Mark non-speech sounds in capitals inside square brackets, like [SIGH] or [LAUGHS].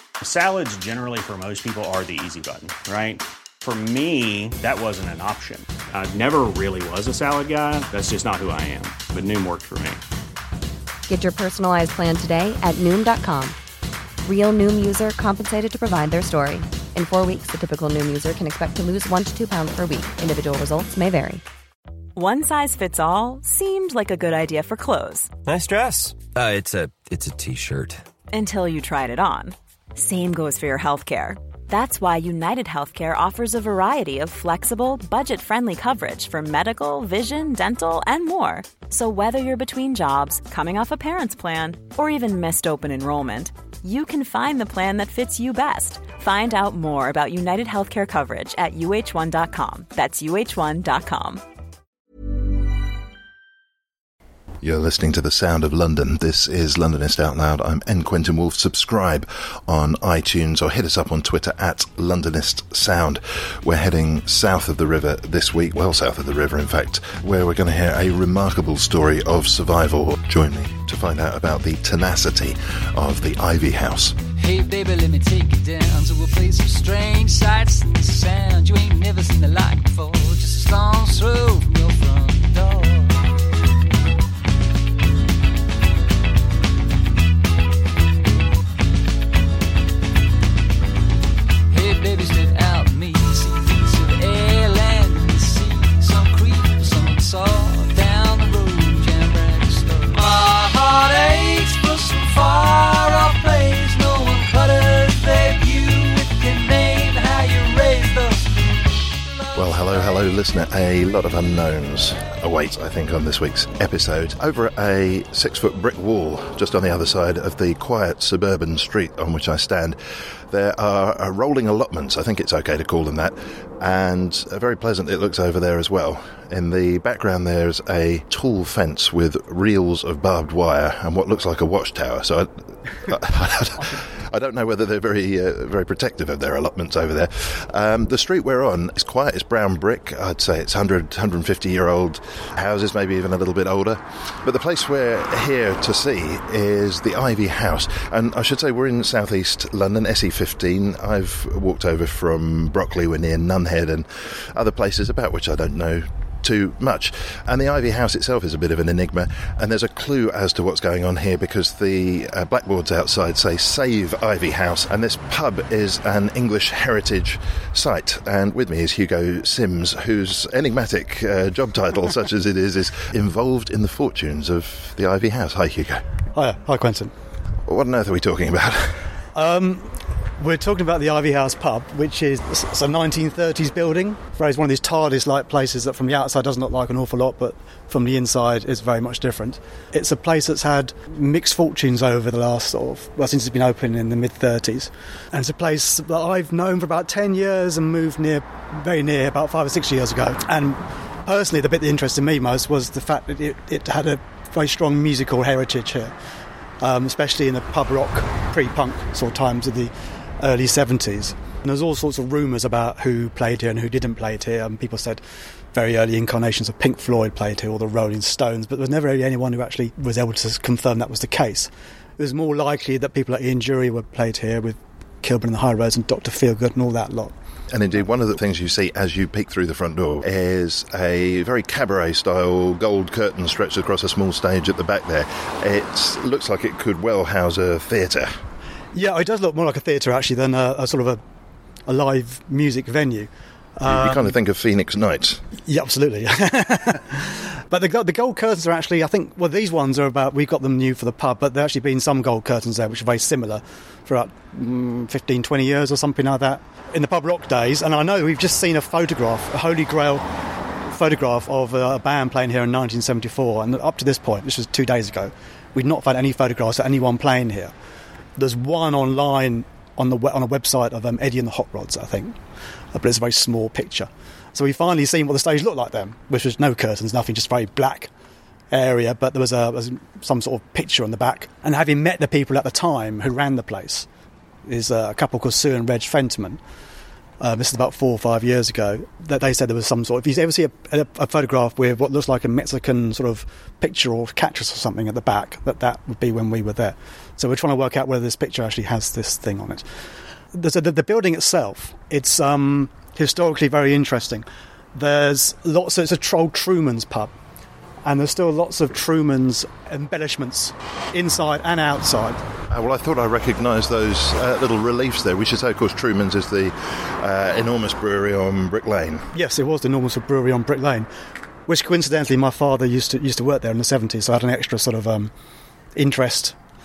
Salads, generally, for most people, are the easy button, right? For me, that wasn't an option. I never really was a salad guy. That's just not who I am. But Noom worked for me. Get your personalized plan today at Noom.com. Real Noom user compensated to provide their story. In four weeks, the typical Noom user can expect to lose one to two pounds per week. Individual results may vary. One size fits all seemed like a good idea for clothes. Nice dress. Uh, it's a it's a t-shirt. Until you tried it on. Same goes for your healthcare. That's why United Healthcare offers a variety of flexible, budget-friendly coverage for medical, vision, dental, and more. So whether you're between jobs, coming off a parent's plan, or even missed open enrollment, you can find the plan that fits you best. Find out more about United Healthcare coverage at uhone.com. That's uhone.com. You're listening to the sound of London. This is Londonist Out Loud. I'm N. Quentin Woolf. Subscribe on iTunes or hit us up on Twitter at Londonist Sound. We're heading south of the river this week, well south of the river, in fact, where we're going to hear a remarkable story of survival. Join me to find out about the tenacity of the Ivy House. Hey baby, let me take you down to a place of strange sights and sound. You ain't never seen the before. Just a stone's throw from your front listener. A lot of unknowns await, I think, on this week's episode. Over a six foot brick wall just on the other side of the quiet suburban street on which I stand, there are rolling allotments. I think it's okay to call them that. And very pleasant it looks over there as well. In the background, there's a tall fence with reels of barbed wire and what looks like a watchtower. So I, [LAUGHS] I, I don't know whether they're very, uh, very protective of their allotments over there. Um, the street we're on is quiet. It's brown brick. I'd say it's 100, 150 year old houses, maybe even a little bit older. But the place we're here to see is the Ivy House. And I should say we're in southeast London, SE15. I've walked over from Brockley, we're near Nunhead and other places about which I don't know too much. And the Ivy House itself is a bit of an enigma, and there's a clue as to what's going on here because the uh, blackboards outside say Save Ivy House, and this pub is an English heritage site. And with me is Hugo Sims, whose enigmatic uh, job title, [LAUGHS] such as it is, is involved in the fortunes of the Ivy House. Hi, Hugo. Hi, hi, Quentin. What on earth are we talking about? Um, we're talking about the Ivy House pub, which is it's a 1930s building. It's one of these TARDIS-like places that from the outside doesn't look like an awful lot, but from the inside is very much different. It's a place that's had mixed fortunes over the last sort of well since it's been open in the mid 30s, and it's a place that I've known for about 10 years and moved near, very near, about five or six years ago. And personally, the bit that interested me most was the fact that it, it had a very strong musical heritage here. Um, especially in the pub rock pre-punk sort of times of the early 70s. And there's all sorts of rumours about who played here and who didn't play it here. And people said very early incarnations of Pink Floyd played here or the Rolling Stones, but there was never really anyone who actually was able to confirm that was the case. It was more likely that people like Ian Dury were played here with Kilburn and the High Roads and Dr. Feelgood and all that lot. And indeed, one of the things you see as you peek through the front door is a very cabaret style gold curtain stretched across a small stage at the back there. It looks like it could well house a theatre. Yeah, it does look more like a theatre actually than a, a sort of a, a live music venue. You, you kind of think of Phoenix Nights. Yeah, absolutely. [LAUGHS] but the, the gold curtains are actually, I think, well, these ones are about, We've got them new for the pub, but there actually been some gold curtains there which are very similar for about mm, 15, 20 years or something like that in the pub rock days. And I know we've just seen a photograph, a Holy Grail photograph of a band playing here in 1974. And up to this point, this was two days ago, we'd not found any photographs of anyone playing here. There's one online on the on a website of um, Eddie and the Hot Rods, I think, Uh, but it's a very small picture. So we finally seen what the stage looked like then, which was no curtains, nothing, just very black area. But there was, a, was some sort of picture on the back. And having met the people at the time who ran the place, is uh, a couple called Sue and Reg Fentiman. Um, this is about four or five years ago. That they said there was some sort. Of if you ever see a, a, a photograph with what looks like a Mexican sort of picture or cactus or something at the back, that that would be when we were there. So we're trying to work out whether this picture actually has this thing on it. The, the, the building itself, it's um, historically very interesting. There's lots. It's a Troll Truman's pub, and there's still lots of Truman's embellishments inside and outside. Uh, well, I thought I recognised those uh, little reliefs there. We should say, of course, Truman's is the uh, enormous brewery on Brick Lane. Yes, it was the enormous brewery on Brick Lane, which coincidentally my father used to used to work there in the 70s, so I had an extra sort of um, interest.